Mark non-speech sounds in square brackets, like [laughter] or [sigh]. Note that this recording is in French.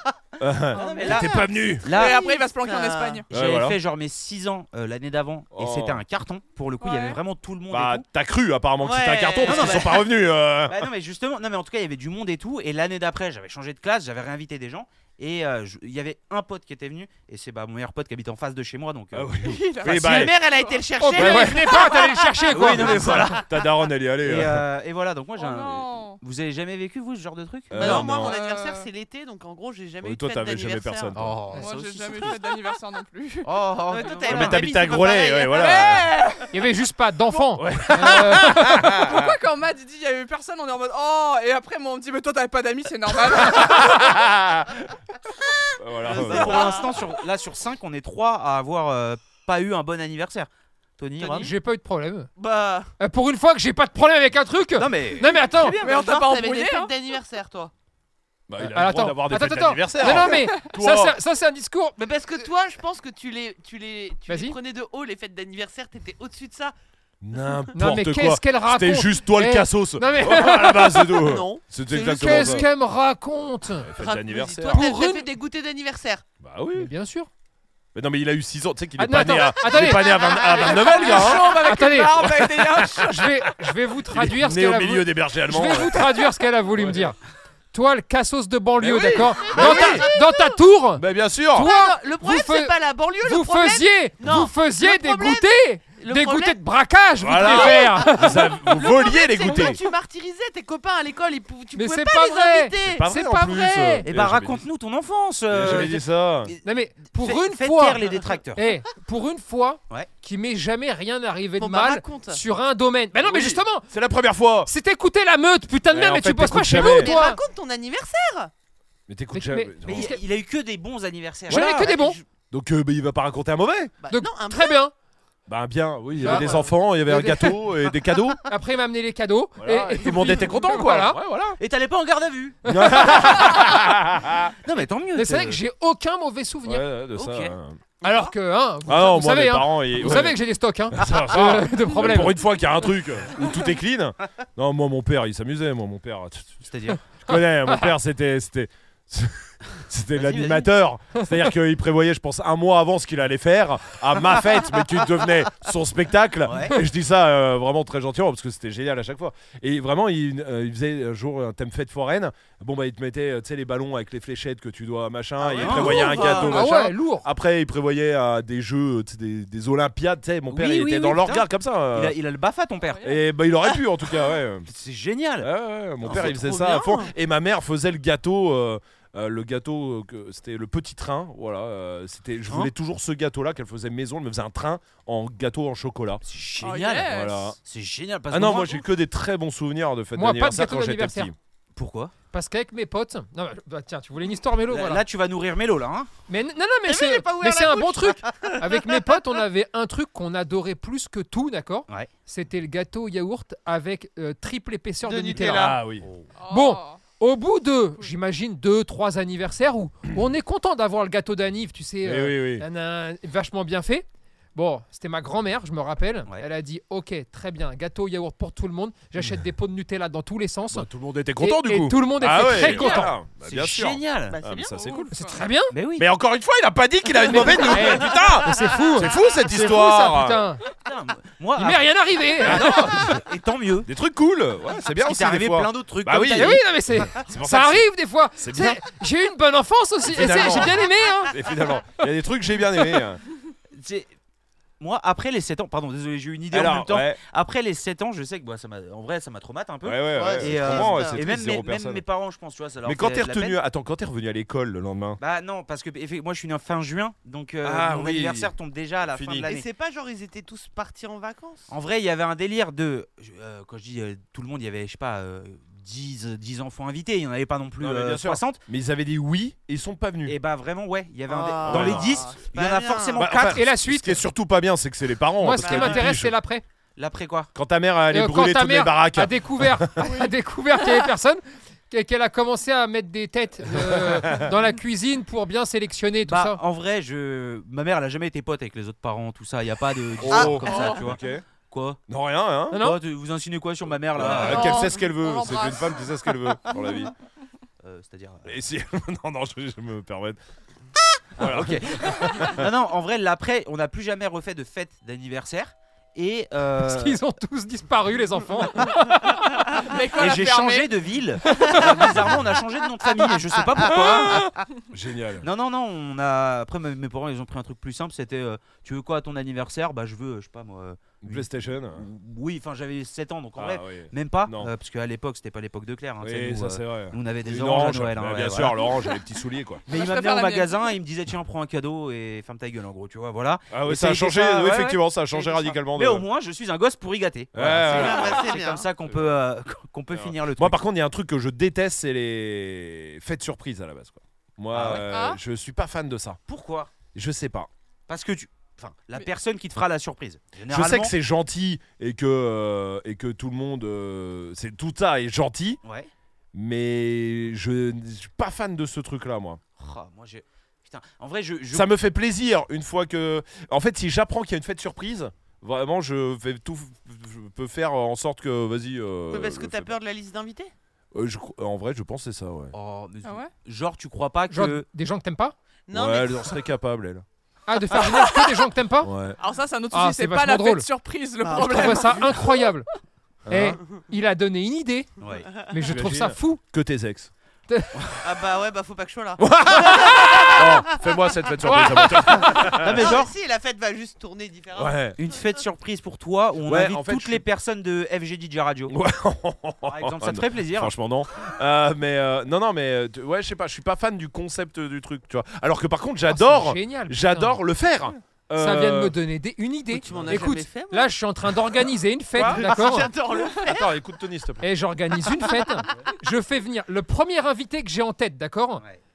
Euh, Non, non, [laughs] mais Et là, T'es pas venu Et là, après, il va se planquer en Ah. Espagne. Ouais, j'avais voilà. fait genre mes 6 ans euh, l'année d'avant. Et Oh. c'était un carton. Pour le coup, il y avait Ouais. vraiment tout le monde. et Bah, tout. t'as cru apparemment que c'était un Ouais. carton parce Non, qu'ils non, sont pas revenus. [laughs] euh. Bah non mais justement, non mais en tout cas il y avait du monde et tout et l'année d'après j'avais changé de classe, j'avais réinvité des gens et euh, je- il y avait un pote qui était venu et c'est bah mon meilleur pote qui habite en face de chez moi donc euh, [laughs] Ah oui. Il a- Oui, bah, Ma elle- mère, elle a été le Oh, chercher. bah, ouais. venez pas, t'allais [laughs] le chercher, quoi. Oui, non, mais [laughs] voilà. Ta daronne, elle y est allée. Et, euh. euh, et voilà donc moi j'ai Oh un- non. Vous avez jamais vécu vous ce genre de truc Euh, Bah non, moi, non. mon anniversaire, Euh. c'est l'été, donc en gros, j'ai jamais Euh, eu de toi, fête t'avais jamais d'anniversaire. personne. toi. Oh, Moi, ça j'ai aussi, jamais eu c'est- de fête d'anniversaire non plus. Oh, oh, Ouais, toi, non, t'as- Non, voilà. ta mais vie, t'habites à c'est pas Grolet, pareil. Eh, ouais, voilà. Il y avait juste pas d'enfants. Ouais. Euh, [laughs] Pourquoi quand on m'a dit il y avait eu personne, on est en mode oh et après moi on me dit mais toi t'avais pas d'amis c'est normal. Ah, Voilà. Je sais Pour l'instant sur là sur 5 on est 3 à avoir euh, pas eu un bon anniversaire. Tony, Tony. Ram j'ai pas eu de problème. Bah. Euh, pour une fois que j'ai pas de problème avec un truc. Non mais Non mais attends. bien, mais on t'a genre, pas t'avais embrouillé, des hein. fêtes d'anniversaire, toi. Bah, Euh, il a le droit d'avoir des fêtes d'anniversaire. Non, non, mais ça, Toi. c'est un- ça, c'est un discours. Mais parce que toi, je pense que tu les, tu les, tu les Vas-y. prenais de haut, les fêtes d'anniversaire, t'étais au-dessus de ça. Non, mais N'importe quoi. qu'est-ce qu'elle C'était raconte juste toi Eh. le cassos. Non, [laughs] mais- À la base, c'est tout. Non. C'était C'est juste exactement Qu'est-ce ça. qu'elle me raconte Fête Raconte- Toi, d'anniversaire. t'as Pour t'as une- fait des goûters d'anniversaire. Bah Mais oui. Bien sûr. Mais non, mais il a eu 6 ans. Tu sais qu'il Ah, est non, pas né à attends, il est pas attendez. né à 20 à 29 ans, le gars. hein. Chambre avec Attendez. une barbe, avec [laughs] des yinches. Je vais, je vais vous Il est traduire ce Né qu'elle au a voulu. milieu des bergers Je allemands. vais ouais. vous traduire ce qu'elle a voulu Ouais. me dire. Toi, le cassos de banlieue, Mais oui. d'accord dans, ta- dans ta tour, Bah bien sûr. Toi, Ah non, le problème, vous fe- c'est pas la banlieue, vous le problème. faisiez, Non. vous faisiez Le des problème- goûters, le des problème- goûters de braquage, vous Voilà. devez faire. [laughs] Vous avez- vous voliez C'est les que toi, goûters. tu martyrisais tes copains à l'école, ils pou- tu Mais pouvais c'est pas, pas les vrai. inviter. Pas C'est vrai, en pas plus. euh, vrai. ben, eh Et bah j'avais dit- raconte-nous ton enfance. J'avais euh, dit ça. Non mais pour fais- une faites fois, taire les détracteurs. Eh, pour une fois, Ouais. qui m'est jamais rien arrivé Bon, de bah, mal raconte. sur un domaine. Mais non, mais Oui. justement, C'est la première fois. c'est écouter la meute, putain de Ouais, merde, en mais fait, tu bosses pas t'écoutes chez jamais. nous, Mais toi. raconte ton anniversaire. Mais t'écoutes Mais- jamais. Mais il, il a eu que des bons anniversaires. J'en ai Voilà. que des bons. Donc euh, bah, il va pas raconter un mauvais. Bah, Donc, non, un très bien. Bah bien, oui, il y Bah, avait des enfants, il y avait Il y a un des- [laughs] gâteau et des cadeaux. Après, il m'a amené les cadeaux. Voilà, et, et tout le monde était content quoi. Voilà. Ouais, voilà. Et t'allais pas en garde à [laughs] vue. non mais tant mieux. Mais c'est vrai t'es- que j'ai aucun mauvais souvenir. Ouais, de ça. Ok. hein. Alors que, hein, vous, Ah non, vous moi savez, mes hein, parents ils- vous ouais. savez que j'ai des stocks hein, [laughs] Ça, ça. euh, [laughs] de problèmes. Pour une fois qu'il y a un truc euh, où tout [laughs] est clean. Non, moi mon père, il s'amusait, moi mon père. C'est-à-dire. Je connais, mon père c'était c'était [laughs] c'était Vas-y, l'animateur. C'est-à-dire qu'il prévoyait, je pense, un mois avant ce qu'il allait faire [laughs] à ma fête, mais qui devenait son spectacle. Ouais. Et je dis ça euh, vraiment très gentiment parce que c'était génial à chaque fois. Et vraiment, il, euh, il faisait un jour un thème fête foraine. Bon, bah, il te mettait, euh, tu sais, les ballons avec les fléchettes que tu dois, machin. Ah il ouais. bah prévoyait un Ah cadeau, Ah machin. ouais, lourd. Après, il prévoyait euh, des jeux, tu sais, des, des Olympiades. tu sais, Mon père, Oui, il oui, était oui, dans leur putain. regard comme ça. euh. Il a, il a le bafa ton père. Et bah, il aurait pu, en tout cas, ouais. [laughs] C'est génial. Ouais, ouais, mon Ah, père c'est il faisait trop ça bien. à fond et ma mère faisait le gâteau euh, euh, le gâteau euh, que c'était le petit train voilà euh, c'était je Hein voulais toujours ce gâteau là qu'elle faisait maison elle me faisait un train en gâteau en chocolat C'est Oh, génial. yes. Voilà. C'est génial parce ah que non moi j'ai que des très bons souvenirs de fête Moi, pas de d'anniversaire gâteau quand j'étais d'anniversaire. petit Pourquoi Parce qu'avec mes potes. Non, bah, tiens, tu voulais une histoire mélo, là, voilà. là, tu vas nourrir Mélo là. Hein Mais n- non, non, Mais mais oui, c'est j'ai pas ouvert mais la c'est un bouche. [laughs] bon truc. Avec mes potes, on avait un truc qu'on adorait plus que tout, d'accord Ouais. C'était le gâteau au yaourt avec euh, triple épaisseur de, De Nutella. Nutella. ah oui Bon. Oh. Au bout de, j'imagine, deux, trois anniversaires où on est content d'avoir le gâteau d'anniv, tu sais, Eh euh, oui oui nanan, vachement bien fait. Bon, c'était ma grand-mère, je me rappelle. Ouais. Elle a dit Ok, très bien, gâteau au yaourt pour tout le monde. [laughs] J'achète des pots de Nutella dans tous les sens. Bah, tout le monde était content et, du coup Et tout le monde était ah ouais, très content. voilà. Bah, C'est bien sûr génial. Bah, Ah, c'est mais bien. ça c'est ouf. cool C'est très bien. mais oui. mais encore une fois il a pas dit [laughs] qu'il avait une mauvaise nouvelle Eh, putain mais c'est hein. fou. c'est fou cette C'est fou, histoire ça, putain. Putain, moi. Il m'est rien arrivé. ah, non, et tant mieux. des trucs cool ouais c'est bien Parce qu'il aussi t'est des arrivé fois plein d'autres trucs. Bah comme oui. t'as Eh dit. oui, non, mais c'est. [laughs] C'est pour Ça que c'est- arrive des fois. c'est bien C'est- J'ai eu une bonne enfance aussi. et c'est- Finalement. J'ai bien aimé. Hein. Et finalement, il y a des trucs que j'ai bien aimé. hein. C'est- Moi, après les 7 ans, pardon, désolé, j'ai eu une idée en même temps. ouais, Après les 7 ans, je sais que bah, ça m'a, en vrai, ça m'a traumaté un peu. ouais, ouais, Ouais, ouais, c'est c'est et euh, vraiment, et c'est et triste, même, zéro mes, même personne. mes parents, je pense, tu vois, ça leur mais quand fait t'es de la peine. retenu, attends, quand t'es revenu à l'école le lendemain, Bah non, parce que effe- moi je suis né en fin juin, donc euh, Ah mon oui. anniversaire tombe déjà à la fin Fini. de Et l'année. c'est pas genre ils étaient tous partis en vacances En vrai, il y avait un délire de. je- euh, quand je dis euh, tout le monde, il y avait, je sais pas, euh, 10, euh, 10 enfants invités, il n'y en avait pas non plus Non, mais euh, bien sûr. 60. mais ils avaient dit oui et ils sont pas venus. Et bah vraiment, ouais, il y avait un dé- Ah, Dans ouais, les non. 10, c'est il y en pas a bien. forcément Bah, 4. enfin, Et la Ce suite qui est surtout pas bien, c'est que c'est les parents. Moi, Oh, parce ce qui qu'elles m'intéresse, pigent. c'est l'après. L'après quoi Quand ta mère allait Et, euh, quand brûler ta toutes les mère baraques. [laughs] a découvert, [laughs] a découvert qu'il y avait personne, qu'elle qu'elle a commencé à mettre des têtes [laughs] euh, dans la cuisine pour bien sélectionner tout Bah, ça. en vrai, je... ma mère, elle a jamais été pote avec les autres parents, tout ça. Il n'y a pas de Ah, discours comme ça, tu vois. Ok. Quoi Non, rien, hein Non, non. Quoi, tu- Vous insinuez quoi sur ma mère, là Ah, qu'elle Non, sait ce qu'elle veut. on C'est une l'embrasse. femme qui sait ce qu'elle veut dans la vie. Euh, C'est-à-dire. euh, Et si... [laughs] non, non, je, je me permets. Ah, ok. non, non, en vrai, l'après, on n'a plus jamais refait de fête d'anniversaire. Et, euh, Parce qu'ils ont tous disparu, [laughs] les enfants. et L'école a j'ai fermé. changé de ville. Euh, bizarrement, on a changé de nom de famille. Et je sais pas pourquoi. [laughs] Génial. Non, non, non. On a... Après, mes mes parents, ils ont pris un truc plus simple. C'était euh, Tu veux quoi à ton anniversaire Bah, je veux, euh, je sais pas moi. euh, Une PlayStation. Oui, enfin, j'avais 7 ans, donc en Ah, vrai, oui. même pas. Non. euh, parce qu'à l'époque, c'était pas l'époque de Claire. hein, tu sais, Oui, nous, ça euh, c'est vrai. nous, on avait des Une oranges orange, à Noël. hein, bah, ouais, bien voilà. sûr, l'orange, elle a les petits souliers quoi. [laughs] Mais Moi, il je m'a préfère au la mienne. magasin, il me disait tiens prends un cadeau et ferme ta gueule en gros, tu vois, voilà. Ah Mais oui, ça a ça a été changé, ça, oui, ouais, effectivement, ça a changé C'est ça. radicalement. Mais de- au moins je suis un gosse pourri gâté. c'est- Ouais, ouais. Ah, bah, c'est c'est bien. comme ça qu'on peut euh, qu'on peut finir le truc. Moi, par contre, il y a un truc que je déteste, c'est les fêtes surprises à la base. Quoi. Moi, Ah ouais. euh, Ah. je suis pas fan de ça. Pourquoi Je sais pas. Parce que tu enfin la Mais- personne qui te fera la surprise. Je Généralement, sais que c'est gentil et que euh, et que tout le monde, euh, c'est tout ça est gentil, Ouais. mais je, ne suis pas fan de ce truc-là, moi. Oh, moi j'ai Putain, en vrai je, je- Ça me [laughs] fait plaisir une fois que, en fait, si j'apprends qu'il y a une fête surprise, vraiment, je vais tout, je peux faire en sorte que, vas-y. euh, Oui, parce que le t'as fais peur de la liste d'invités pas. Euh, je cro- en vrai, je pense que c'est ça, ouais. Oh, mais- Ah ouais genre tu crois pas que Genre, des gens que t'aimes pas Non, ouais, mais elle en serait capable, elle. [laughs] Ah, de faire venir que des gens que t'aimes pas Ouais. Alors ça, c'est un autre Ah, souci, c'est c'est pas la vachement drôle. fête surprise le Ah, Je problème. [laughs] trouve ça incroyable. Eh, Hein il a donné une idée, Ouais. mais je trouve J'imagine. ça fou. que tes ex. ah bah ouais, bah faut pas que je [laughs] sois là. Non, Oh, fais-moi cette fête surprise. à [laughs] moi, toi. Non, mais Non, genre mais si, la fête va juste tourner différemment. Ouais. une fête surprise pour toi où on Ouais, invite en fait, toutes je les suis- personnes de FG DJ Radio. Par exemple, ça te ferait plaisir. Franchement non. Euh, mais euh, non non mais euh, tu- ouais je sais pas, je suis pas fan du concept euh, du truc, tu vois. Alors que par contre Ah, j'adore, c'est génial, putain. j'adore le faire. Ça vient de Euh, me donner des- une idée. Mais tu m'en as Écoute, jamais fait, moi. là, je suis en train d'organiser une fête, [laughs] d'accord J'adore le. Attends, écoute Tony s'il te plaît. Et j'organise une fête. Je fais venir le premier invité que j'ai en tête, d'accord Ouais.